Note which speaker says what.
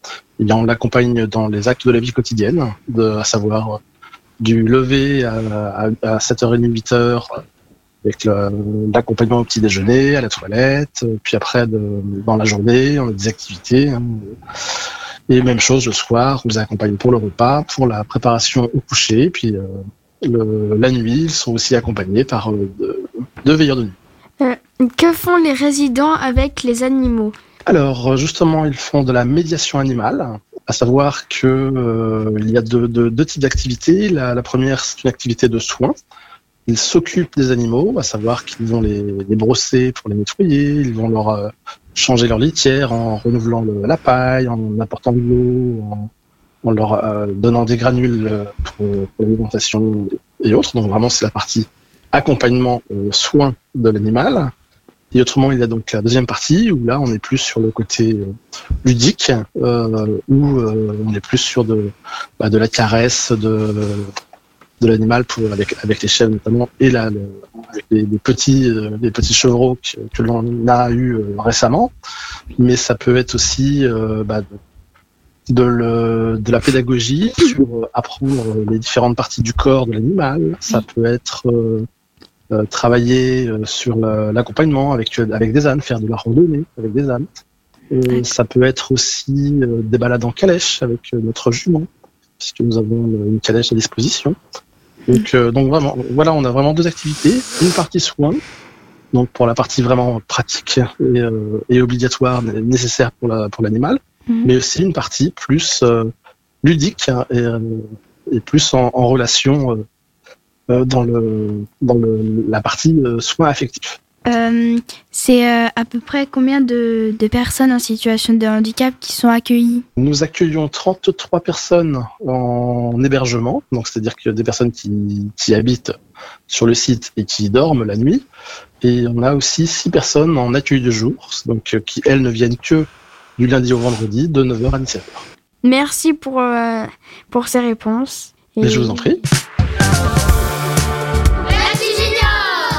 Speaker 1: eh bien, on l'accompagne dans les actes de la vie quotidienne, de, à savoir euh, du lever à, à, à 7h30, 8h, avec le- l'accompagnement au petit déjeuner, à la toilette, euh, puis après dans la journée, on a des activités. hein. et même chose le soir, on les accompagne pour le repas, pour la préparation au coucher, puis euh, le- la nuit, ils sont aussi accompagnés par euh, deux veilleurs de nuit.
Speaker 2: Que font les résidents avec les animaux?
Speaker 1: Alors, justement, ils font de la médiation animale, à savoir que euh, il y a deux, deux- deux types d'activités. La, la première, c'est une activité de soins. Ils s'occupent des animaux, à savoir qu'ils vont les, les brosser pour les nettoyer, ils vont leur euh, changer leur litière en renouvelant la paille, en apportant de l'eau, en, en leur euh, donnant des granules euh, pour, pour l'alimentation et autres. Donc vraiment, c'est la partie accompagnement, euh, soins de l'animal. Et autrement, il y a donc la deuxième partie où là, on est plus sur le côté euh, ludique, euh, où euh, on est plus sur de, bah, de la caresse de, de l'animal avec, avec les chèvres notamment et là, le, les, les petits euh, les petits chevreaux que, que l'on a eu euh, récemment. Mais ça peut être aussi euh, bah, de, de, la pédagogie sur apprendre les différentes parties du corps de l'animal. Ça peut être euh, travailler euh, sur la- l'accompagnement avec, avec des ânes, faire de la randonnée avec des ânes. Et ça peut être aussi euh, des balades en calèche avec euh, notre jument, puisque nous avons une calèche à disposition. Donc, euh, donc vraiment, voilà, on a vraiment deux activités. Une partie soins, donc pour la partie vraiment pratique et, euh, et obligatoire, nécessaire pour la pour l'animal,
Speaker 3: Mhm.
Speaker 1: mais aussi une partie plus euh, ludique hein, et, euh, et plus en, en relation dans le dans le la partie euh, soins affectifs.
Speaker 3: Euh, c'est euh, à peu près combien de, de personnes en situation de handicap qui sont accueillies?
Speaker 1: Nous accueillons 33 personnes en hébergement, donc c'est-à-dire a des personnes qui, qui habitent sur le site et qui dorment la nuit. Et on a aussi 6 personnes en accueil de jour, donc euh, qui elles ne viennent que du lundi au vendredi de 9h à 17h.
Speaker 2: Merci pour, euh, pour ces réponses.
Speaker 1: Et je vous en prie.